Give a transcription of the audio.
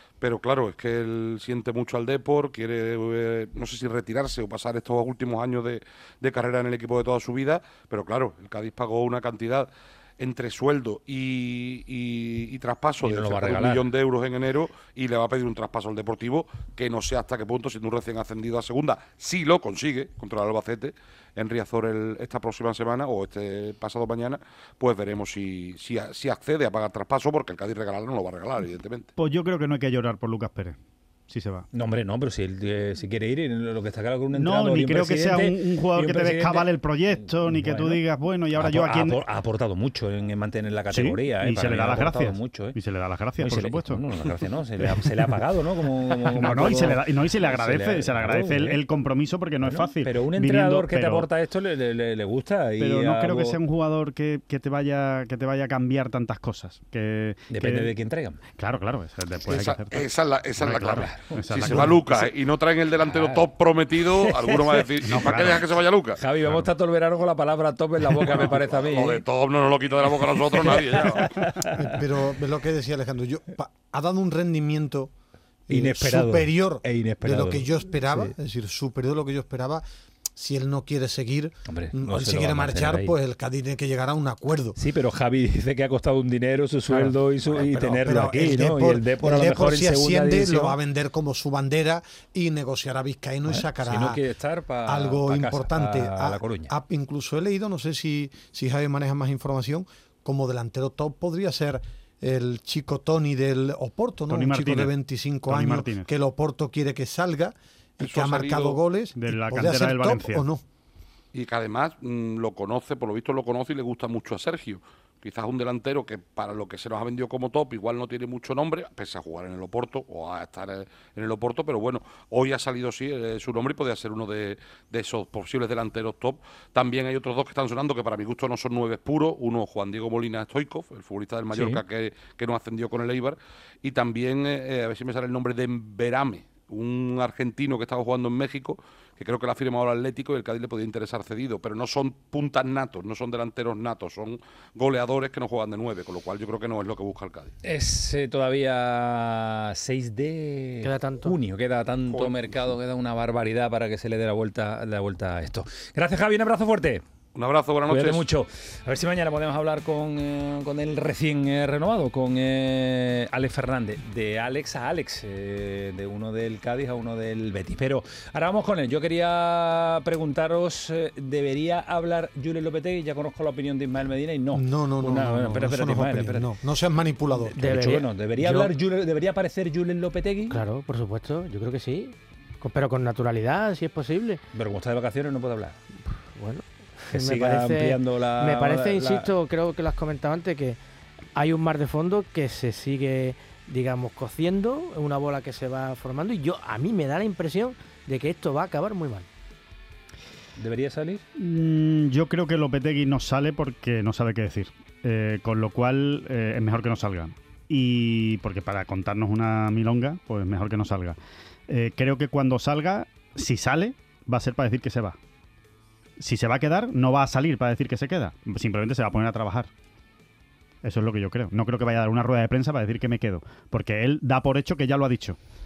Pero claro, es que él siente mucho al Depor, quiere, eh, no sé si retirarse o pasar estos últimos años de, de carrera en el equipo de toda su vida. Pero claro, el Cádiz pagó una cantidad entre sueldo y, y- y traspaso Y no de cerca de un millón de euros en enero y le va a pedir un traspaso al Deportivo que no sé hasta qué punto, siendo un recién ascendido a segunda, si lo consigue contra el Albacete en Riazor el- esta próxima semana o este pasado mañana, pues veremos si, si, si accede a pagar traspaso porque el Cádiz regalar no lo va a regalar, evidentemente. Pues yo creo que no hay que llorar por Lucas Pérez, si se va. No, hombre, no, pero si él eh, si quiere ir, lo que está claro que un No, entrenador y ni un creo que sea un, jugador y un que te descabale el proyecto, ni que tú digas, bueno, y ahora ha yo aquí... en- ha ha aportado mucho en, en mantener la Sí, categoría. eh, y para se le da las gracias. Mucho, eh. Y se le da las gracias, No, y por se le- supuesto. no, las gracias no, se le ha, se le ha pagado, ¿no? Como, como- No, no, y se le, da- y no, y se le agradece, se le- se le agradece el, compromiso porque no es fácil. Pero un viniendo- entrenador que te pero- aporta esto le, le- le- le gusta. y Pero no creo que sea un jugador que, que te vaya que te vaya a cambiar tantas cosas. Que, Depende de quién traigan. Claro, claro. esa- después Esa, hay que acertar. esa es la, esa es la Hombre, clave. Claro, si se va Lucas y no traen el delantero Claro. top prometido, alguno va a decir, ¿y No, para qué dejas que se vaya Lucas? Javi, vamos a estar todo el verano con la palabra top en la boca, me parece a mí. Lo de ¿eh? top no nos lo quita de la boca a nosotros nadie. ya. Eh, Pero es lo que decía Alejandro, yo, pa- ha dado un rendimiento eh, Inesperado. superior E de lo que yo esperaba, Sí. es decir, superior de lo que yo esperaba. Si él no quiere seguir, Hombre, mm, no él se si quiere hacer marchar, pues el Cádiz tiene que llegar a un acuerdo. Sí, pero Javi dice que ha costado un dinero su sueldo y, su, y tenerlo pero aquí, el ¿no? y el Depor a lo el mejor Depor, si asciende, división. lo va a vender como su bandera y negociará Vizcaíno y sacará si no quiere estar pa- algo pa casa, importante. a Ah, La Coruña. ah, incluso he leído, no sé si, si Javi maneja más información, como delantero top podría ser el chico Tony del Oporto, ¿no? Tony un chico de Martínez. 25 Tony años Martínez. que el Oporto quiere que salga y que ha ha marcado goles. de la cantera ser del top Valencia. o no. y que además mm, lo conoce, por lo visto lo conoce y le gusta mucho a Sergio. Quizás un delantero que para lo que se nos ha vendido como top igual no tiene mucho nombre, pese a jugar en el Oporto o a estar eh, en el Oporto, pero bueno, hoy ha salido sí eh, su nombre y podría ser uno de, de esos posibles delanteros top. También hay otros dos que están sonando que para mi gusto no son nueve puros, uno Juan Diego Molina Stoikov, el futbolista del Mallorca que, que nos ascendió con el Eibar, y también, eh, eh, a ver si me sale el nombre de Verame, un argentino que estaba jugando en México, que creo que la ha firmado el Atlético y el Cádiz le podía interesar cedido, pero no son puntas natos, no son delanteros natos, son goleadores que no juegan de nueve, con lo cual yo creo que no es lo que busca el Cádiz. Es eh, todavía 6 de Queda tanto. junio, queda tanto Joder. mercado, queda una barbaridad para que se le dé la vuelta, la vuelta a esto. Gracias Javi, un abrazo fuerte. Un abrazo, buenas Cuídate noches. mucho. A ver si mañana podemos hablar con, eh, con el recién eh, renovado, con eh, Alex Fernández. De Alex a Alex, eh, de uno del Cádiz a uno del Betis. Pero ahora vamos con él. Yo quería preguntaros, eh, ¿debería hablar Julio Lopetegui? Ya conozco la opinión de Ismael Medina y no. No, no, no. Una- no, espera, eso espérate, no es Ismael, espérate. no, no seas manipulador. De hecho, Debería- bueno, ¿debería, yo- hablar Julio- ¿Debería aparecer Julen Lopetegui? Claro, por supuesto, yo creo que sí. Pero con naturalidad, si es posible. Pero como está de vacaciones no puede hablar. Bueno, Que me siga parece, ampliando la... me parece la- insisto, creo que lo has comentado antes, que hay un mar de fondo que se sigue, digamos, cociendo, una bola que se va formando y yo a mí me da la impresión de que esto va a acabar muy mal. ¿Debería salir? Mm, yo creo que Lopetegui no sale porque no sabe qué decir. Eh, con lo cual eh, es mejor que no salga. Y porque para contarnos una milonga, pues mejor que no salga. Eh, creo que cuando salga, si sale, va a ser para decir que se va. Si se va a quedar, no va a salir para decir que se queda. Simplemente se va a poner a trabajar. Eso es lo que yo creo. No creo que vaya a dar una rueda de prensa para decir que me quedo. Porque él da por hecho que ya lo ha dicho.